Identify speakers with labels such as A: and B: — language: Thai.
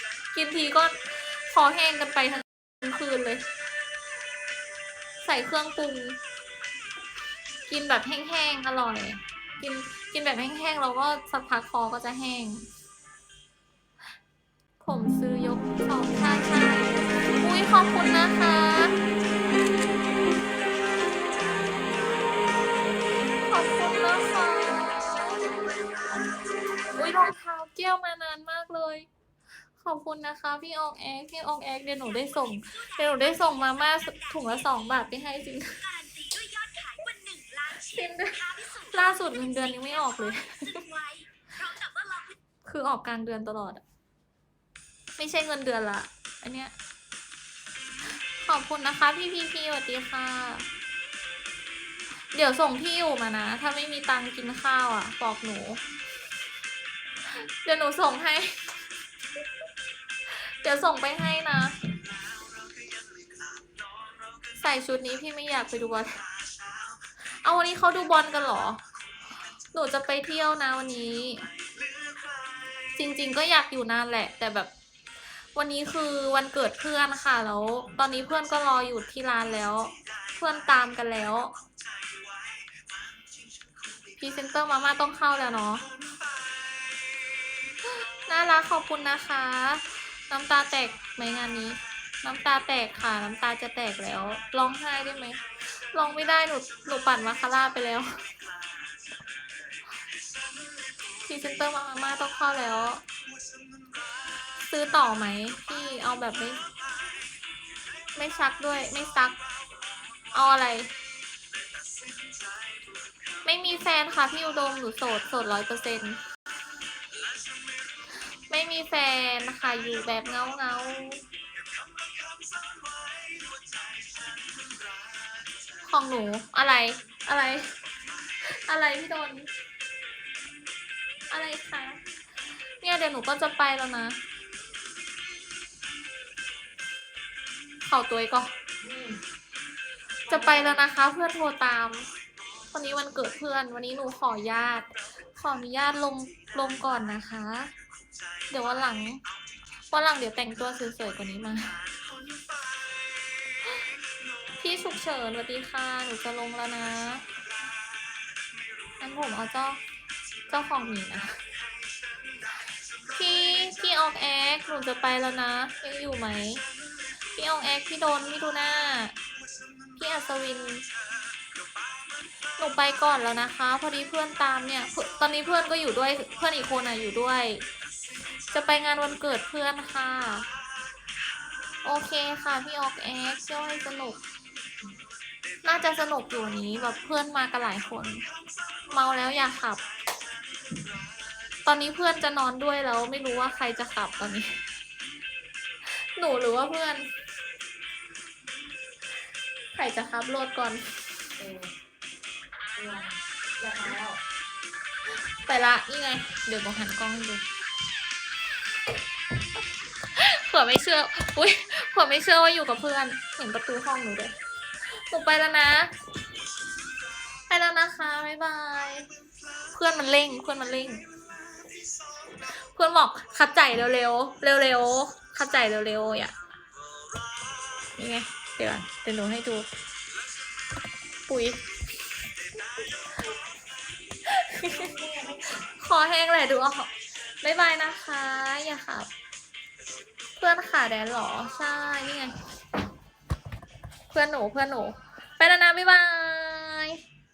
A: กินทีก็คอแห้งกันไปทั้งคืนเลย ใส่เครื่องปรุง กินแบบแห้งๆอร่อย กินกินแบบแห้งๆแล้วก็สักพักคอก็จะแห้ง ผมซื้อยกสองใช่ใช่อุ้ยขอบคุณนะคะขอบคุณนะคะอุ้ยรองเท้าเกี้ยวมานานมากเลย ขอบคุณนะคะ พี่อองแอกพี่อองแอกเดี๋ยวหนูได้ส่งเดี๋ยวหนูได้ส่งมาม่าถุงละสองบาทไปให้จริง
B: การันตีด้วยยอดขายกว่าหนึ่งล้าน
A: สิ้
B: ชิ้
A: น
B: น
A: เดือน
B: ท้าพิสูจน์
A: ล่าสุดเงินเดือนยังไม่ออกเลย
B: ซื้อไว้พร้อมกับว่าเรา
A: คือออกกลางเดือนตลอดอะ ไม่ใช่เงินเดือนละ อันเนี้ย ขอบคุณนะคะ พี่พีพีสวัสดีค่ะ เดี๋ยวส่งที่อยู่มานะ ถ้าไม่มีตังค์กินข้าวอะ บอกหนู เดี๋ยวหนูส่งให้ เดี๋ยวส่งไปให้นะ ใส่ชุดนี้พี่ไม่อยากไปดูบอลเอาวันนี้เขาดูบอลกันเหรอ หนูจะไปเที่ยวนะวันนี้ จริงๆก็อยากอยู่นานแหละ แต่แบบ วันนี้คือวันเกิดเพื่อนค่ะแล้ว ตอนนี้เพื่อนก็รออยู่ที่ร้านแล้ว เพื่อนตามกันแล้วพรีเซนเตอร์มาม่าต้องเข้าแล้วเนาะน่ารักขอบคุณนะคะ น้ำตาแตกไหมงานนี้ น้ำตาแตกค่ะ น้ำตาจะแตกแล้วร้องไห้ได้ไหมร้องไม่ได้หนูหนูปั่นมาคาร่าไปแล้วพรีเซนเตอร์มาม่าต้องเข้าแล้ว ซื้อต่อไหมพี่เอาแบบไม่ ไม่ซักด้วย ไม่ซัก เอาอะไร ไม่มีแฟนค่ะพี่อุดมหนูโสดโสดร้อยเปอร์เซ็นไม่มีแฟนค่ะอยู่แบบเงาเงาของหนูอะไรอะไร อะไรพี่โดนอะไรคะเนี่ยเดี๋ยวหนูก็จะไปแล้วนะ ข่าตัวเองก่อนจะไปแล้วนะคะ เพื่อนโทรตาม วันนี้วันเกิดเพื่อน วันนี้หนูขออนุญาต ขออนุญาตลงลงก่อนนะคะ เดี๋ยววันหลังวันหลังเดี๋ยวแต่งตัวสวยๆกว่านี้มา พี่ฉุกเฉินสวัสดีค่ะหนูจะลงแล้วนะงั้นผมเอาเจ้าเจ้าของหมีนะพี่พี่ออกแอคหนูจะไปแล้วนะยังอยู่ไหม พี่องแอกพี่โดนพี่ดูหน้าพี่อัศวินหนูไปก่อนแล้วนะคะ พอดีเพื่อนตามเนี่ย ตอนนี้เพื่อนก็อยู่ด้วยเพื่อนอีกคนอะอยู่ด้วย จะไปงานวันเกิดเพื่อนค่ะ โอเคค่ะพี่ออกแอกช่ว่าสนุก น่าจะสนุกอยู่นนี้แบบเพื่อนมากันหลายคน เมาแล้วอย่าขับ ตอนนี้เพื่อนจะนอนด้วยแล้วไม่รู้ว่าใครจะขับตอนนี้ หนูหรือว่าเพื่อน ใครจะขับรถก่อน
C: เออเอออยากมาแล้ว
A: ไปละนี่ไง เดี๋ยวบอกหันกล้องให้ดูเผื่อไม่เชื่อ อุ้ยเผื่อไม่เชื่อว่าอยู่กับเพื่อน เห็นประตูห้องหนูด้วยหนูไปแล้วนะ ไปแล้วนะคะบ๊ายบาย เพื่อนมันเร่ง เพื่อนมันเร่ง เพื่อนบอกขับใจเร็วๆ เร็วๆขับใจเร็วๆอย่านี่ไง เดี๋ยวเดี๋ยวหนูให้ดู ปุ๋ย คอแห้งเลยดูออกบ๊ายบายนะคะ อย่าขับ เพื่อนขาแดนหรอ ใช่ นี่ไง เพื่อนหนูเพื่อนหนู ไปแล้วนะบ๊ายบาย